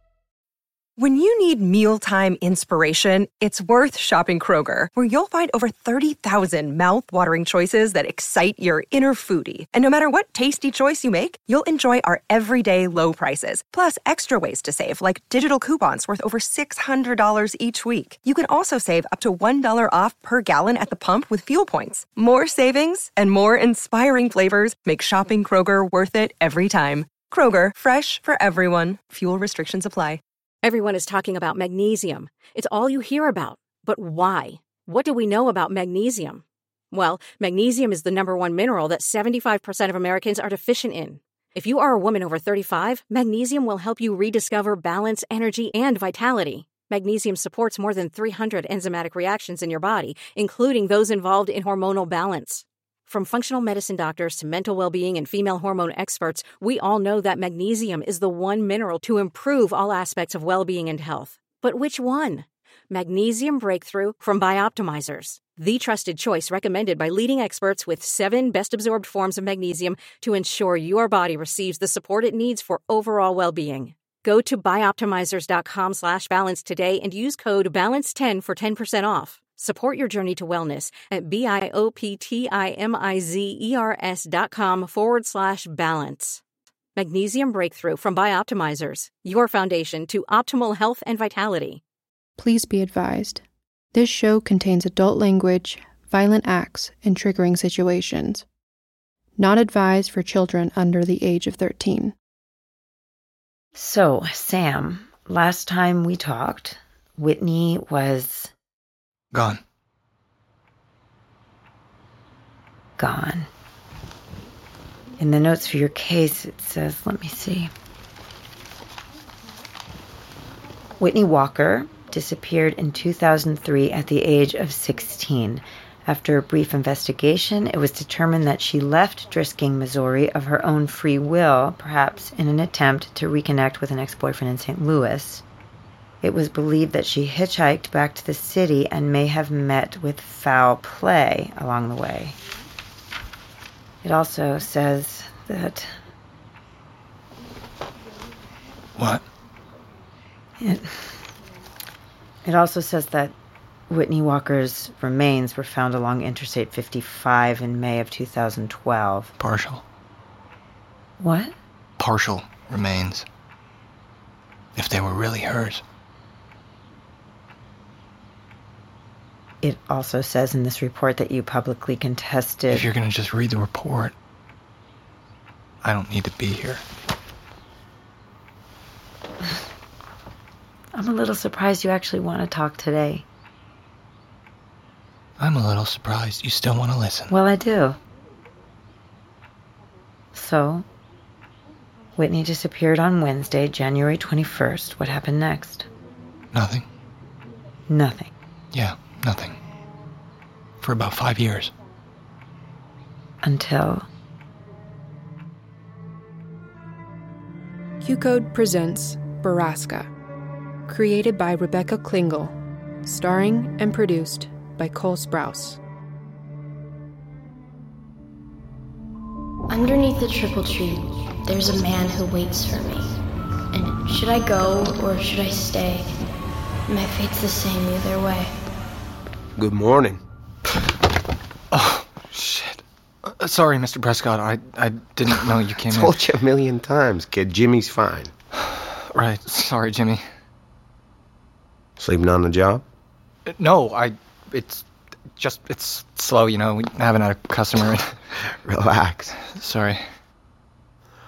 When you need mealtime inspiration, it's worth shopping Kroger, where you'll find over 30,000 mouthwatering choices that excite your inner foodie. And no matter what tasty choice you make, you'll enjoy our everyday low prices, plus extra ways to save, like digital coupons worth over $600 each week. You can also save up to $1 off per gallon at the pump with fuel points. More savings and more inspiring flavors make shopping Kroger worth it every time. Kroger, fresh for everyone. Fuel restrictions apply. Everyone is talking about magnesium. It's all you hear about. But why? What do we know about magnesium? Well, magnesium is the number one mineral that 75% of Americans are deficient in. If you are a woman over 35, magnesium will help you rediscover balance, energy, and vitality. Magnesium supports more than 300 enzymatic reactions in your body, including those involved in hormonal balance. From functional medicine doctors to mental well being and female hormone experts, we all know that magnesium is the one mineral to improve all aspects of well being and health. But which one? Magnesium Breakthrough from Bioptimizers, the trusted choice recommended by leading experts with seven best absorbed forms of magnesium to ensure your body receives the support it needs for overall well being. Go to bioptimizers.com slash balance today and use code BALANCE10 for 10% off. Support your journey to wellness at B I O P T I M I Z E R S dot com forward slash balance. Magnesium breakthrough from Bioptimizers, your foundation to optimal health and vitality. Please be advised this show contains adult language, violent acts, and triggering situations. Not advised for children under the age of 13. So, Sam, last time we talked, Whitney was Gone. gone. In the notes for your case, it says, let me see. Whitney Walker disappeared in 2003 at the age of 16. After a brief investigation, it was determined that she left Drisking, Missouri of her own free will, perhaps in an attempt to reconnect with an ex boyfriend in St. Louis. It was believed that she hitchhiked back to the city and may have met with foul play along the way. It also says that What? it, it also says that Whitney Walker's remains were found along Interstate 55 in May of 2012. Partial. What? Partial remains. If they were really hers. It also says in this report that you publicly contested. If you're gonna just read the report, I don't need to be here. I'm a little surprised you actually want to talk today. I'm a little surprised you still want to listen. Well, I do. So, Whitney disappeared on Wednesday, January 21st. What happened next? Nothing. Nothing. Yeah, nothing. For about five years. Until. Q Code presents Baraska, created by Rebecca Klingel, starring and produced by Cole Sprouse. Underneath the triple tree, there's a man who waits for me. And should I go or should I stay? My fate's the same either way. Good morning. Shit. Uh, sorry, Mr. Prescott. I I didn't know you came in. Told you a million times, kid. Jimmy's fine. Right. Sorry, Jimmy. Sleeping on the job? Uh, No, I. It's just it's slow. You know, we haven't had a customer. in- Relax. sorry.